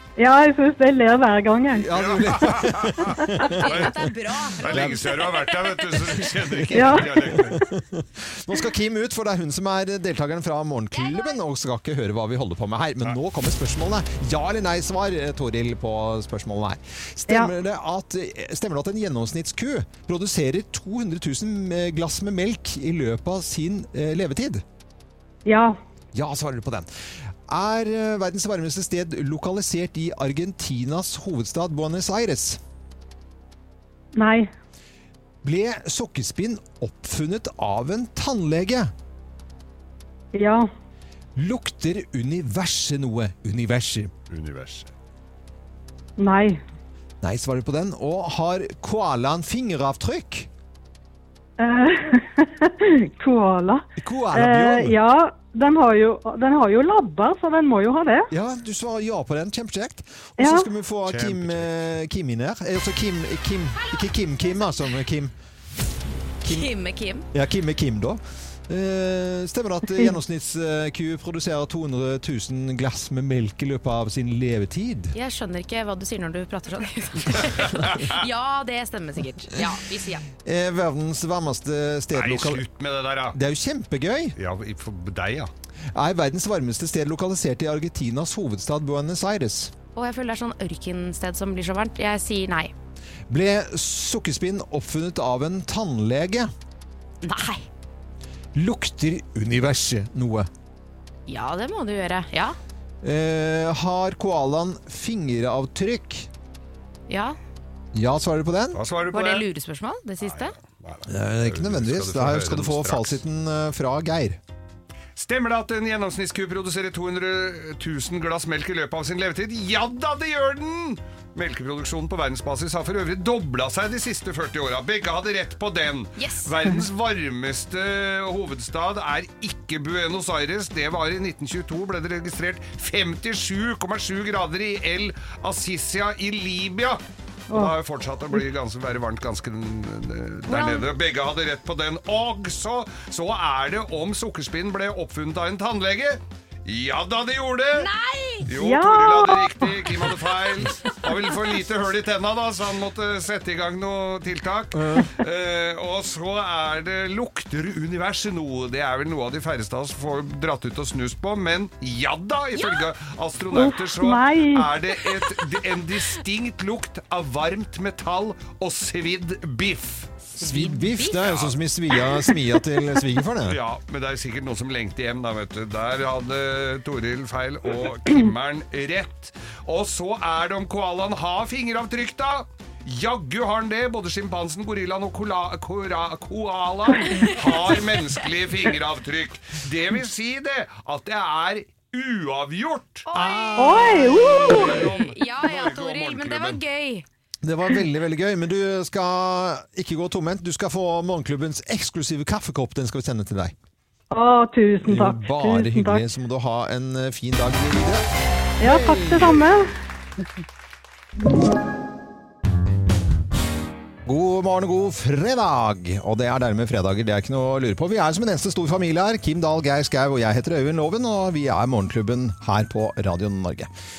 Ja, jeg syns jeg ler hver gang, jeg. Ja, du, Dette er bra. Det er lenge siden du har vært der, vet du, så du kjenner ikke Ja. dialekten. Nå skal Kim ut, for det er hun som er deltakeren fra Morgenklubben og skal ikke høre hva vi holder på med her. Men nå kommer spørsmålene. Ja eller nei-svar, eh, Toril, på spørsmålene her. Stemmer, det at, stemmer det at en gjennomsnittsku produserer 200 000 glass med melk i løpet av sin eh, levetid? Ja. Ja, svarer du på den. Er eh, verdens varmeste sted lokalisert i Argentinas hovedstad Buenos Aires? Nei. Ble sokkespinn oppfunnet av en tannlege? Ja. Lukter universet noe? Universet. Universet. Nei. Nei, svarer du på den. Og har koalaen fingeravtrykk? Eh, koala. Koalabjørn? Uh, ja, den har, jo, den har jo labber, så den må jo ha det. Ja, du svarer ja på den. Kjempekjekt. Og Ja. så skal vi få Kim, eh, Kim inn her. Altså Kim, Kim Ikke Kim Kim, altså, Kim. Kim. er Kim. Ja, Kim er Kim, da. Eh, stemmer det at gjennomsnittsku produserer 200 000 glass med melk i løpet av sin levetid? Jeg skjønner ikke hva du sier når du prater sånn. ja, det stemmer sikkert. Ja, vi sier ja. Eh, verdens varmeste sted Nei, slutt med det der, da. Det er jo kjempegøy! Ja, for deg, ja. Er verdens varmeste sted lokalisert i Argentinas hovedstad Buenos Aires? Og jeg føler det er sånn ørkensted som blir så varmt. Jeg sier nei. Ble sukkerspinn oppfunnet av en tannlege? Nei. Lukter universet noe? Ja, det må du gjøre. Ja. Eh, har koalaen fingeravtrykk? Ja. Ja, svarer du på den? Hva svarer du på Var det det? lurespørsmål, det siste? Det er ikke nødvendigvis. Skal du få Der høre skal du den få straks. fasiten eh, fra Geir. Stemmer det at en gjennomsnittsku produserer 200 000 glass melk i løpet av sin levetid? Ja da, det gjør den! Melkeproduksjonen på verdensbasis har for øvrig dobla seg de siste 40 åra. Begge hadde rett på den. Yes. Verdens varmeste hovedstad er ikke Buenos Aires. Det var i 1922 ble det registrert 57,7 grader i El Assisia i Libya. Og det har jo fortsatt å bli ganske, være varmt ganske der nede. Begge hadde rett på den. Og så, så er det om sukkerspinn ble oppfunnet av en tannlege. Ja da, det gjorde det! Nei! Jo, Ja! Toril hadde riktig, Kim hadde feil. Han ville for lite høl i tenna, da, så han måtte sette i gang noe tiltak. Eh, og så er det lukter universet noe. Det er vel noe av de færreste av oss får dratt ut og snust på, men ja da! Ifølge astronauter så nei. er det et, en distinkt lukt av varmt metall og svidd biff. Svidd biff, det er jo sånn som i svia, smia til svigerfaren. det. Ja, men det er sikkert noen som lengter hjem, da, vet du. Der hadde Toril feil og Kimmeren rett. Og så er det om koalaen har fingeravtrykk, da. Jaggu har han det. Både sjimpansen, gorillaen og kola, kora, koalaen har menneskelige fingeravtrykk. Det vil si det at det er uavgjort. Oi! Uh! Ja ja, Toril, men det var gøy. Det var veldig veldig gøy, men du skal ikke gå tomhendt. Du skal få Morgenklubbens eksklusive kaffekopp. Den skal vi sende til deg. Å, tusen Jo, takk. Bare tusen hyggelig. takk. Så må du ha en eh, fin dag videre. Ja, takk det samme. God morgen og god fredag! Og det er dermed fredager, det er ikke noe å lure på. Vi er som en eneste stor familie her. Kim Dahl, Geir Skau og jeg heter Øyvind Loven, og vi er Morgenklubben her på Radio Norge.